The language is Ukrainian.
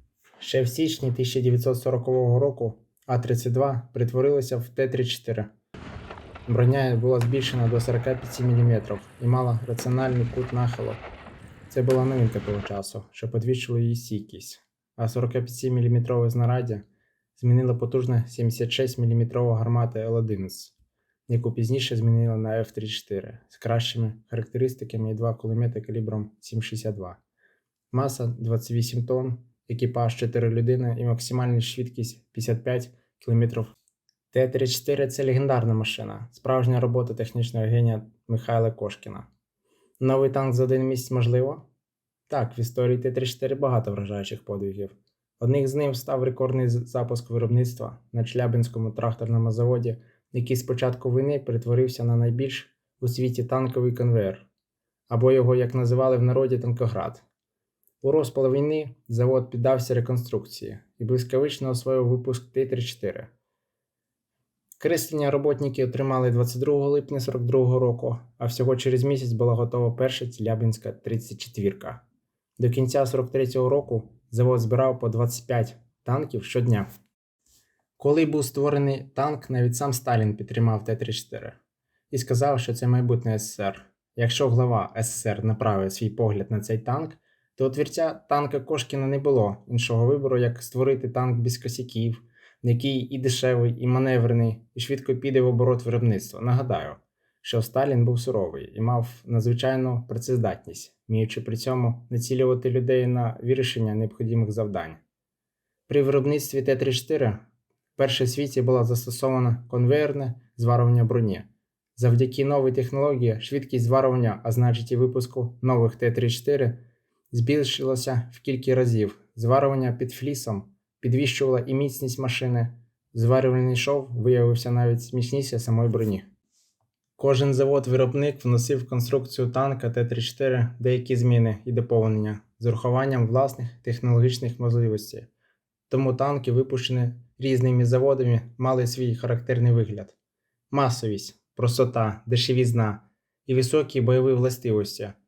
Ще в січні 1940 року А-32 притворилася в Т-34. Броня була збільшена до 45 мм і мала раціональний кут нахилу. Це була новинка того часу, що підвищило її стійкість. А 45 мм знаряддя змінило потужна 76 мм гармата Л-11, яку пізніше змінили на F-34 з кращими характеристиками і два кулемети калібром 7,62. Маса 28 тонн, екіпаж 4 людини і максимальна швидкість 55 км Т-34 це легендарна машина, справжня робота технічного генія Михайла Кошкіна. Новий танк за один місяць можливо? Так, в історії Т-34 багато вражаючих подвигів. Одним з них став рекордний запуск виробництва на Челябинському тракторному заводі, який з початку війни перетворився на найбільш у світі танковий конвейер, або його, як називали в народі, танкоград. У розпал війни завод піддався реконструкції і блискавично освоїв випуск Т-34. Креслення роботники отримали 22 липня 42 року, а всього через місяць була готова перша Челябинська 34. До кінця 43-го року завод збирав по 25 танків щодня. Коли був створений танк, навіть сам Сталін підтримав Т-34 і сказав, що це майбутнє СССР. Якщо глава СССР направив свій погляд на цей танк, то у твірця танка Кошкіна не було іншого вибору, як створити танк без косяків, який і дешевий, і маневрений, і швидко піде в оборот виробництва. Нагадаю, що Сталін був суровий і мав надзвичайну працездатність, вміючи при цьому націлювати людей на вирішення необхідних завдань. При виробництві Т-34 вперше в світі було застосовано конвейерне зварювання броні. Завдяки новій технології швидкість зварювання, а значить і випуску нових Т-34, збільшилася в кілька разів. Зварювання під флісом підвищувало і міцність машини. Зварювальний шов виявився навіть смішніше самої броні. Кожен завод-виробник вносив в конструкцію танка Т-34 деякі зміни і доповнення з урахуванням власних технологічних можливостей. Тому танки, випущені різними заводами, мали свій характерний вигляд: масовість, простота, дешевізна і високі бойові властивості.